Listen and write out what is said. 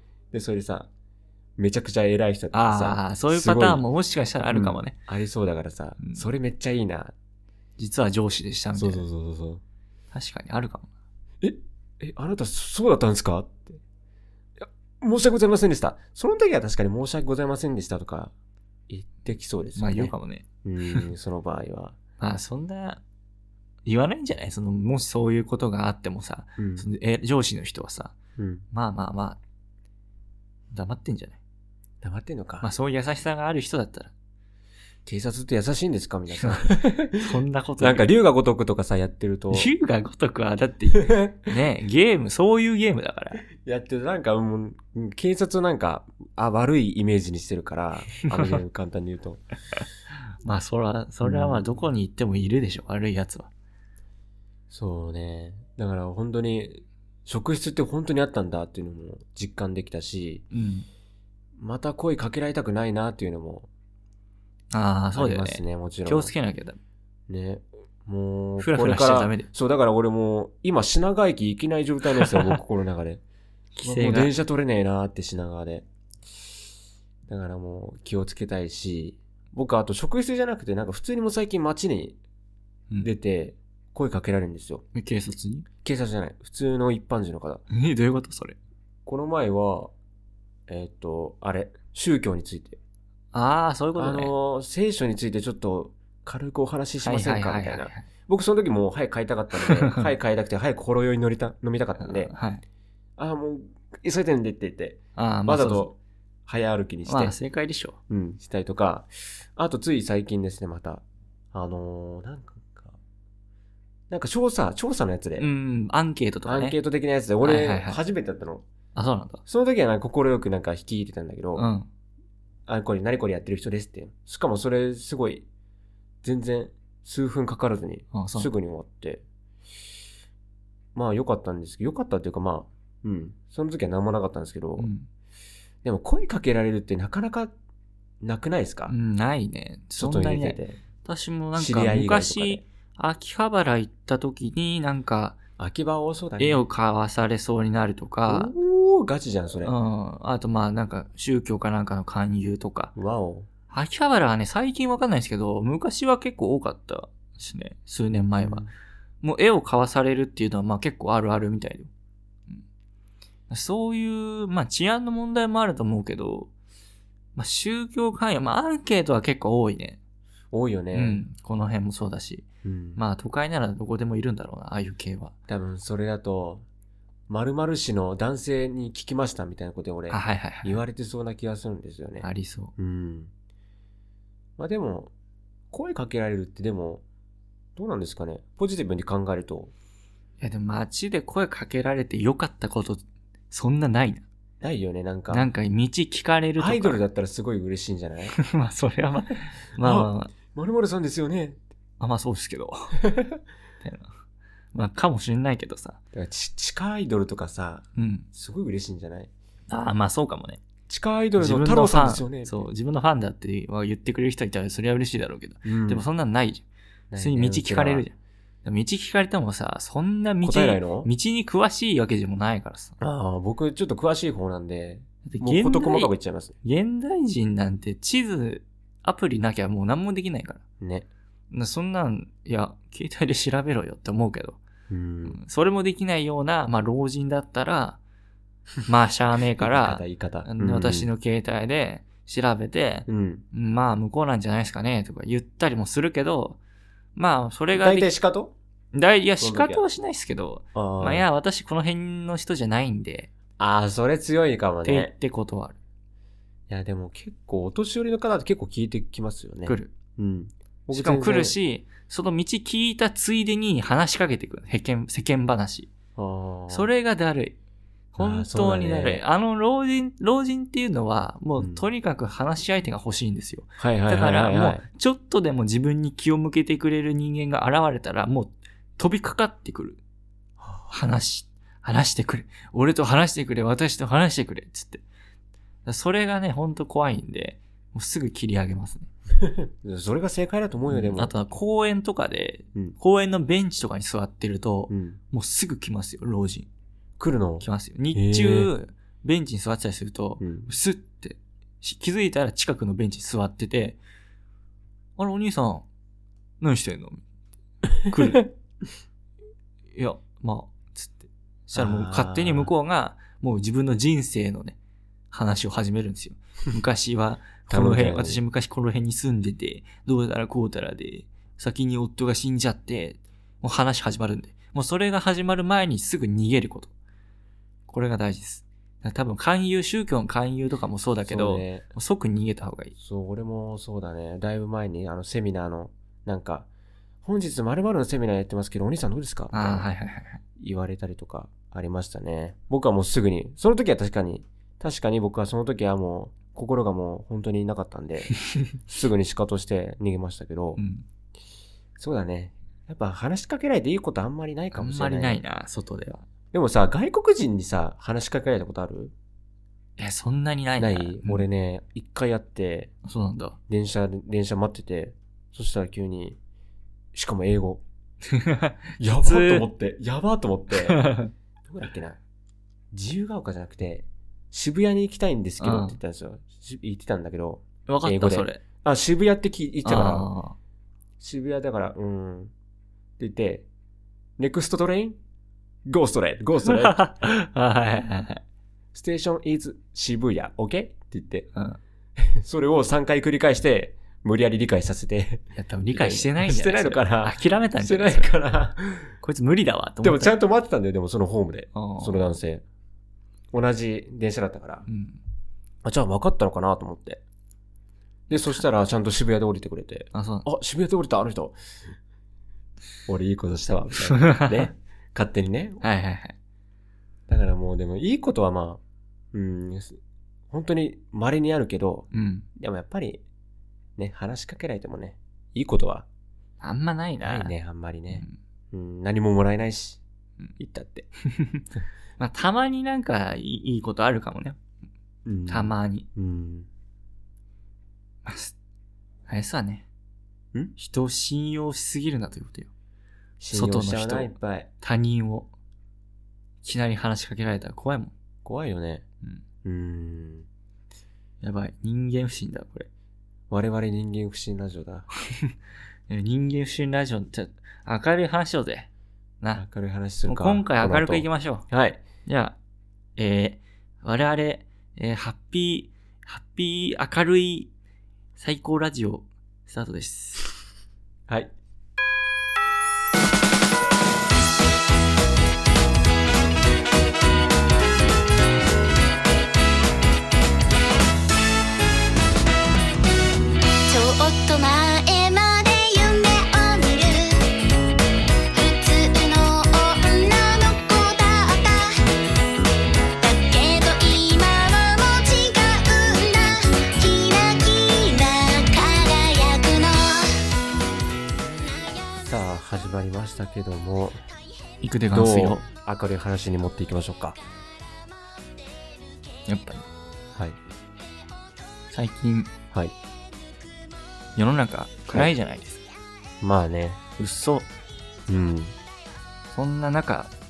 で、それでさ、めちゃくちゃ偉い人とかさ、ああ、そういうパターンすごいももしかしたらあるかもね。ありそうだからさ、うんそれめっちゃいいな。実は上司でしたみたそいうな。そうそうそうそう。確かにあるかも。え、あなたそそうだったんですかって。いや、申し訳ございませんでした。その時は確かに申し訳ございませんでしたとか言ってきそうですよまあね。言うかもね。うん、その場合 は。まあそんな、言わないんじゃないその、もしそういうことがあってもさ、うんそのえ上司の人はさ、うん。まあまあまあ、黙ってんじゃない黙ってんのか。まあそういう優しさがある人だったら、警察って優しいんですか 皆さん。そんなことなんか、竜が如くとかさ、やってると。龍が如くは、だ って、ね、ゲーム、そういうゲームだから。 やってるなんか、もううん、警察をなんか、あ、悪いイメージにしてるから、あのゲ ーム簡単に言うと。まあそら、それはまあどこに行ってもいるでしょ、悪い奴は。そうね。だから本当に、職質って本当にあったんだっていうのも実感できたし、うん。また声かけられたくないなっていうのもああ、そあうだりまよねす。ね、もちろん。気をつけなきゃだ。ね。もう、ふらふらしこちれゃからダメで。そう、だから俺もう、今品川駅行けない状態なんです よ、僕、心の中で。規制もうが電。車取れねえなーって品川で。だからもう気をつけたいし、僕あと職質じゃなくて、なんか普通にもう最近街にうん出て声かけられるんですよ。警察に警察じゃない。普通の一般人の方。え、どういうことそれ。この前は、えーっと、あれ、宗教について。ああ、そういうこあとね。のー、聖書についてちょっと軽くお話ししませんかみたいなは。僕その時もう早く帰りたかった ので、早く帰りたくて早くほろ酔いに乗りた飲みたかったんはいで、はい。ああ、もう急いでんでって言って、ああ、まわあざそと早歩きにうしそう。まてあ、正解でしょ。うん、したりとか、あとつい最近ですね、また、あのーなんか、なんか調査、調査のやつで、うん、アンケートとアかンねケ。ート的なやつで、は俺、いはいはい初めてだったの。あ、そうなんだ。その時はなんか快くなんか引き入れたんだけど、うん。あれこれ何これやってる人ですって。しかもそれ、すごい、全然、数分かからずに、あそうすぐに終わって、まあ良かったんですけど、良かったっていうかまあ、うん、その時は何もなかったんですけど、うんでも声かけられるってなかなかなくないですか、うん、ないね。そん外なにに出ない。てて。私もなん知かり合い以外とかで昔、秋葉原行った時になんか秋葉多そうだね。絵を買わされそうになるとか、おおガチじゃん、それ。うわん、あとまあなんか宗教かなんかの勧誘とか。お。秋葉原はね、最近わかんないですけど、昔は結構多かったですね。数年前は。もう絵を買わされるっていうのはまあ結構あるあるみたいで。うんそういう、まあ治安の問題もあると思うけど、まあ宗教関与、まあアンケートは結構多いね。多いようね。ん。この辺もそうだし。うんまあ都会ならどこでもいるんだろうな、ああいう系は。多分それだと、〇〇市の男性に聞きましたみたいなことで俺あ、、はいはいはい。言われてそうな気がするんですよね。ありそう。うん。まあでも、声かけられるってでも、どうなんですかね。ポジティブに考えると、いやでも街で声かけられてよかったこと、そんなないな。ないよね、なんか。なんか道聞かれるとか。アイドルだったらすごい嬉しいんじゃ ないまあそれ はまあ、まあまあまあ、 〇〇さんですよね。あまあそうで すけど。みたいなまあかもしれないけどさ。だからち地下アイドルとかさ、うん。すごい嬉しいんじゃないああまあそうかもね。地下アイドル自の分太の郎フさんァン、ですよね。そう、自分のファンだっては言ってくれる人いたらそれは嬉しいだろうけど。うんでもそんなのないじゃん。普通に道聞かれるじゃん。でも道聞かれてもさ、そんな道、答えない道のに詳しいわけでもないからさ。だああ、僕ちょっと詳しい方なんで、ってもう現事細かく言代っちゃいます現代人なんて地図、アプリなきゃもう何もできないから。ね。なそんなん、いや、携帯で調べろよって思うけど、う。うんんそれもできないような、まあ、老人だっ たら、まあ、しゃあねえから、言い方、あ言いの方。私の携帯で調べてう、ん。まあ、向こうなんじゃないですかね、とか言ったりもするけど、まあ、それが大で体き、しかとだいいや、その仕時は方はしないですけど、あーまあ、いや、私この辺の人じゃないんで、あー、それ強いかもって言っね。て断る。いや、でも結構、お年寄りの方って結構聞いてきますよね。来。る。うん。僕しかも全然来る。し、その道聞いたついでに話しかけてくる。世間、世間話。あーそ。れがだるい。本当にそうだね誰、あの老人、老人っていうのは、もううんとにかく話し相手が欲しいんですよ。はいはいだはかいはらいもはうい。、ちょっとでも自分に気を向けてくれる人間が現れたら、もう飛びかかってくる。話し、話してくれ。俺と話してくれ。私と話してくれ。つって。だからそれがね、ほんと怖いんで、もうすぐ切り上げますね。それが正解だと思うよ、でも。あとは公園とかで、うん公園のベンチとかに座ってると、うん。もうすぐ来ますよ、老人。来るの来ますよ。日中、ベンチに座ってたりすると、うん。スッて、し気づいたら近くのベンチに座ってて、あれ、お兄さん、何してんの 来る。いや、まあ、つって。そしたらもうあー勝手に向こうが、もう自分の人生のね、話を始めるんで すよ。昔は、この頼辺、むからね私昔この辺に住んでて、どうたらこうたらで、先に夫が死んじゃって、もう話始まるんで。もうそれが始まる前にすぐ逃げること。これが大事です。だから多分勧誘、宗教の勧誘とかもそうだけど、そうもねう即逃げた方がいい。そう、俺もそうだね。だいぶ前に、あの、セミナーの、なんか、本日〇〇のセミナーやってますけど、お兄さんどうですかみたいああ、なはいはいはいはい。言われたりとかありましたね。僕はもうすぐに、その時は確かに、確かに僕はその時はもう、心がもう本当になかったん で、すぐにシカとして逃げましたけどう、ん。そうだね。やっぱ話しかけられていいことあんまりないあかもんしまれなりい。ないな、外では。でもさ、外国人にさ、話しかけられたことあるえ、そんなにないなな。いうん俺。ね、一回やって、そ うなんだ。電車、電車待ってて、そしたら急に、しかも英 語。やば通と思って、やばと思って。どこだっけな自由が丘じゃなくて、渋谷に行きたいんですけどうんって言ったんですよ。し言ってたんだけど、わか英っ語でた、それ。あ、渋谷って聞い言ってたから、あ渋谷だから、うーん。って言って、ネクストトレインゴーストレイゴース トレイーはいはいはいはい。ステーション is 渋谷、OK? って言って、うんそれを3回繰り返して、無理やり理解させて、いや、多分理解してないんじしゃてないのかなそれ諦めたんしじてゃなないいから。こいつ無理だわ、とで思もっちゃた。んと待ってたんだよ、でもそのホームで。もその男性。同じ電車だったからう。ん。あ、じゃあ分かったのかなと思って。で、そしたらちゃんと渋谷で降りてくれて。あ、そうなんだあ、渋谷で降りた、あの人。俺いいこと したわ、みたいな。 ね。勝手にね。はいはいはい。だからもうでもいいことはまあ、うん、本当に稀にあるけど、うん。でもやっぱり、ね、話しかけられてもね、いいことはあんまないな。ないね、あんまりねう。んうん、何ももらえないしうん、言ったって。 まあ、たまになんかいいいいことあるかもね。うんた。まに。うん。あすあれさね。ん人を信用しすぎるなということよ。信用しちゃう外のな、人いっぱい。他人を。いきなり話しかけられたら怖いもん。怖いよね。ううん。ん。やばい。人間不信だ、これ。我々人間不信ラジオだ。え人間不信ラジオって、明るい話しようぜ。な。明るい話するもうか。今回明るくいきまましょう。す。はい。じゃあ、えー、我々、えーハッピー、ハッピー明るい最高ラジオ、スタートです。はい。ちょっと前まで夢を見る普通の女の子だっただけど今はもう違うんだキラキラ輝くのさあ、始まりましたけども、いくでどがうすよ。明るい話に持っていきましょうか。やっぱり、はい。最近、はい。世の中暗いじゃないですか。まあね。うっそ。うん。そんな中、